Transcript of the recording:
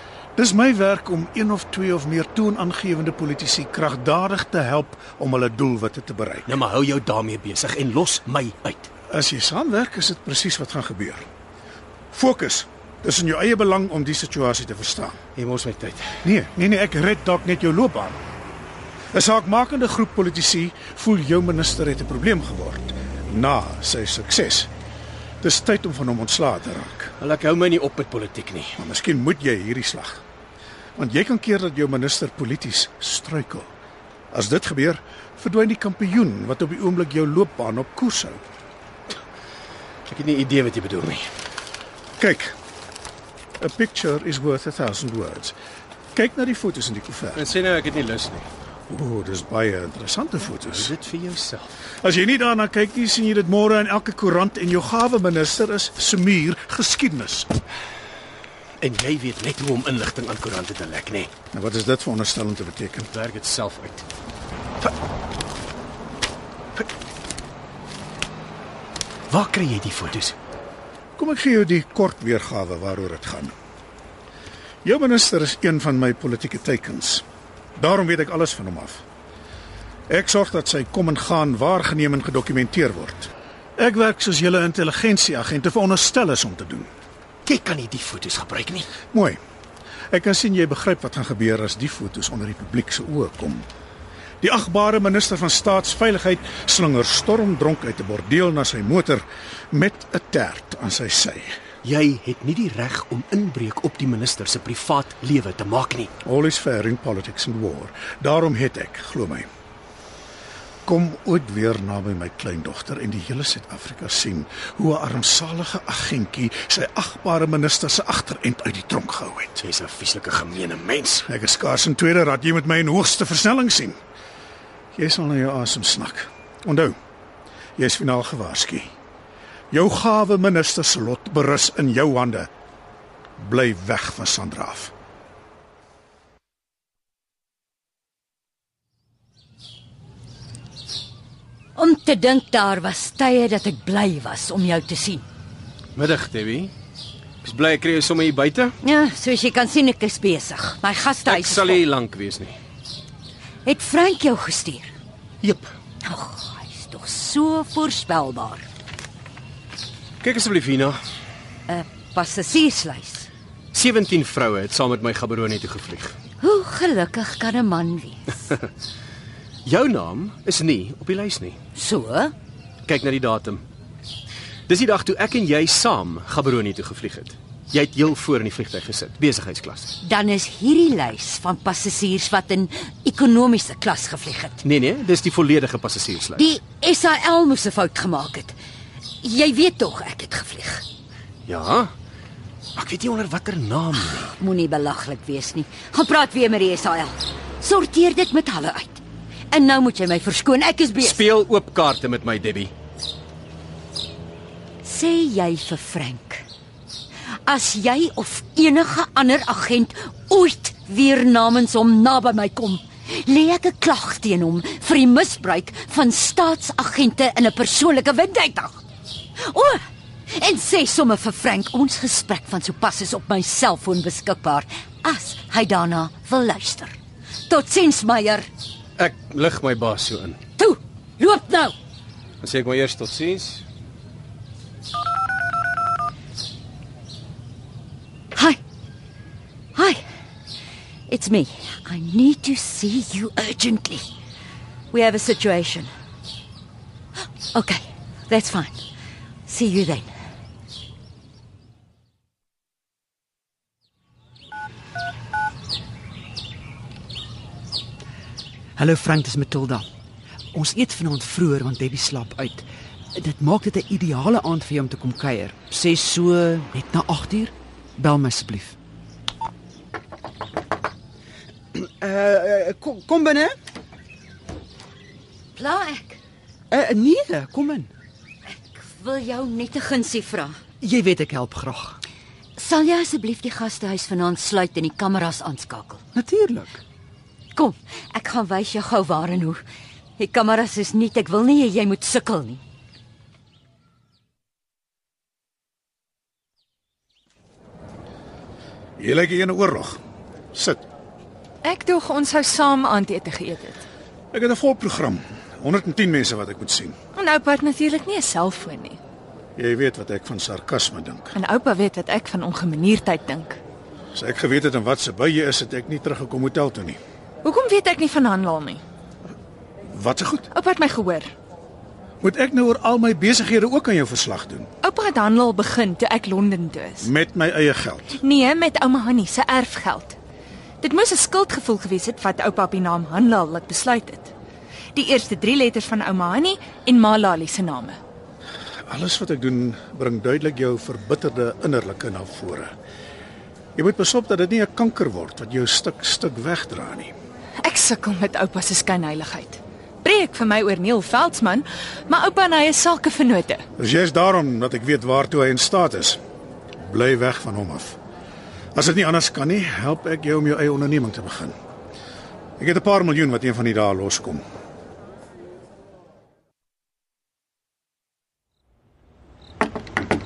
dis my werk om een of twee of meer toonaangewende politici kragdadig te help om hulle doelwitte te bereik. Nou maar hou jou daarmee besig en los my uit. As jy saamwerk, is dit presies wat gaan gebeur. Fokus. Dis in jou eie belang om die situasie te verstaan. Jy mors my tyd. Nee, nee nee, ek red dalk net jou loopbaan. 'n Saakmakende groep politici voel jou minister het 'n probleem geword na sy sukses. Dis tyd om van hom ontslae te raak. Wel ek hou my nie op met politiek nie. Maar miskien moet jy hierdie slag. Want jy kan keer dat jou minister polities struikel. As dit gebeur, verdwyn die kampioen wat op die oomblik jou loopbaan op koers hou. Ek het nie idee wat jy bedoel nie. Kyk. A picture is worth a thousand words. Kyk na die fotos in die koevert. sê nou ek het nie lus nie. O, dis baie interessante fotos. Sit vir jouself. As jy nie daarna kyk nie, sien jy dit môre in elke koerant en jou gawe minister is Smuur geskiedenis. En jy weet net hoe om inligting aan koerante te lek, nê? Nee. Nou wat is dit vir onderstelling te beteken? Werk dit self uit. Waar kry jy die fotos? Kom ek gee jou die kort weergawe waaroor dit gaan. Jou minister is een van my politieke teikens. Daarom weet ek alles van hom af. Ek sorg dat sy kom en gaan waargeneem en gedokumenteer word. Ek werk soos julle intelligensieagente veronderstel is om te doen. Jy kan nie die fotos gebruik nie. Mooi. Ek kan sien jy begryp wat gaan gebeur as die fotos onder die publiek se oë kom. Die agbare minister van staatsveiligheid slinger stormdronk uit 'n bordeel na sy motor met 'n tert aan sy sy. Jy het nie die reg om inbreuk op die minister se privaat lewe te maak nie. All is fair in politics and war. Daarom het ek, glo my. Kom ooit weer naby my kleindogter en die hele Suid-Afrika sien hoe 'n armsalige agentjie sy agbare minister se agterend uit die tronk gehou het. Jy's 'n vieslike gemeene mens. Ek is skaars in tweede raad jy met my in hoogste versnelling sien. Jy sal na jou asem snak. Onthou, jy is finaal gewaarsku. Jou gawe minister se lot berus in jou hande. Bly weg van Sandra af. Om te dink daar was tye dat ek bly was om jou te sien. Middag, Debbie. Ek's bly ek kry jou sommer hier buite. Ja, soos jy kan sien ek is besig. My gastehuis is vol. lank wees nie. het Frank jou gestuur. Jep. Ag, hy's tog so voorspelbaar. Kyk asseblief hierna. 'n Passasierslys. 17 vroue het saam met my Gaborone toe gevlieg. Hoe gelukkig kan 'n man wees? Jou naam is nie op die lys nie. So, Kyk na die datum. Dis die dag toe ek en jy saam Gaborone toe gevlieg het. Jy het heel voor in die vliegtyg gesit, besigheidsklas. dan is hierdie lys van passasiers wat in ekonomiese klas gevlieg het. Nee nee, dis die volledige passasierslys. Die SAL moes 'n fout gemaak het. Jy weet tog ek het gevlieg. Ja. Ek weet nie onder watter naam nie. Moenie belaglik wees nie. Gaan praat weer met die SAL. Sorteer dit met hulle uit. En nou moet jy my verskoon, ek is besig. Speel oop kaarte met my Debbie. Sê jy vir Frank. As jy of enige ander agent ooit weer namens hom naby my kom, lê ek 'n klag teen hom vir die misbruik van staatsagente in 'n persoonlike windheiddag. O, oh, en sê sommer vir Frank ons gesprek van sopas is op my selfoon beskikbaar as hy daarna wil luister. Totsiens Meyer. Ek lig my baas so in. Toe, loop nou. Dan sê ek maar eers totsiens. Hi. Hi. It's me. I need to see you urgently. We have a situation. Okay, that's fine. See you then. Hallo Frank, dis Matilda. Ons eet vanaand vroeër want Debbie slaap uit. Dit maak dit 'n ideale aand vir jou om te kom kuier. Sê so net na 8uur. Bel my asseblief. Uh kom kom binne. Pla ek. Uh nee, kom in. Ek wil jou net 'n gunsie vra. Jy weet ek help graag. Sal jy asseblief die gastehuis vanaand sluit en die kameras aanskakel? Natuurlik. Kom, ek gaan wys jou gou waar en hoe. Die kameras is nie, ek wil nie hê jy moet sukkel nie. Jy lyk hier in 'n oorlog. Sit. Ek dog ons sou saam aandete geëet het. Ek het 'n vol program. 110 mense wat ek moet sien. En oupa het natuurlik nie 'n selfoon nie. Jy weet wat ek van sarkasme dink. En oupa weet wat ek van ongemanierdheid dink. As ek geweet het in wat se by jy is, het ek nie teruggekom hotel toe nie. Hoekom weet ek nie van handel nie? Wat se goed. Oupa het my gehoor. Moet ek nou oor al my besighede ook aan jou verslag doen Oupa het handel begin toe ek Londen toe is. met my eie geld? Nee, met ouma Hannie se erfgeld. Dit moes 'n skuldgevoel gewees het wat oupa op die naam Handel laat besluit het. Die eerste 3 letters van ouma Hannie en ma Lali se name. Alles wat ek doen bring duidelik jou verbitterde innerlike na vore. Jy moet besop dat dit nie 'n kanker word wat jou stuk stuk wegdra nie. Ek sukkel met oupa se skynheiligheid. Preek vir my oor Neil Veldsmann, maar oupa en hy is sake vennote. Dis juist daarom dat ek weet waartoe hy in staat is. Bly weg van hom af. As dit nie anders kan nie, help ek jou om jou eie onderneming te begin. Ek het 'n paar miljoen wat een van die dae loskom.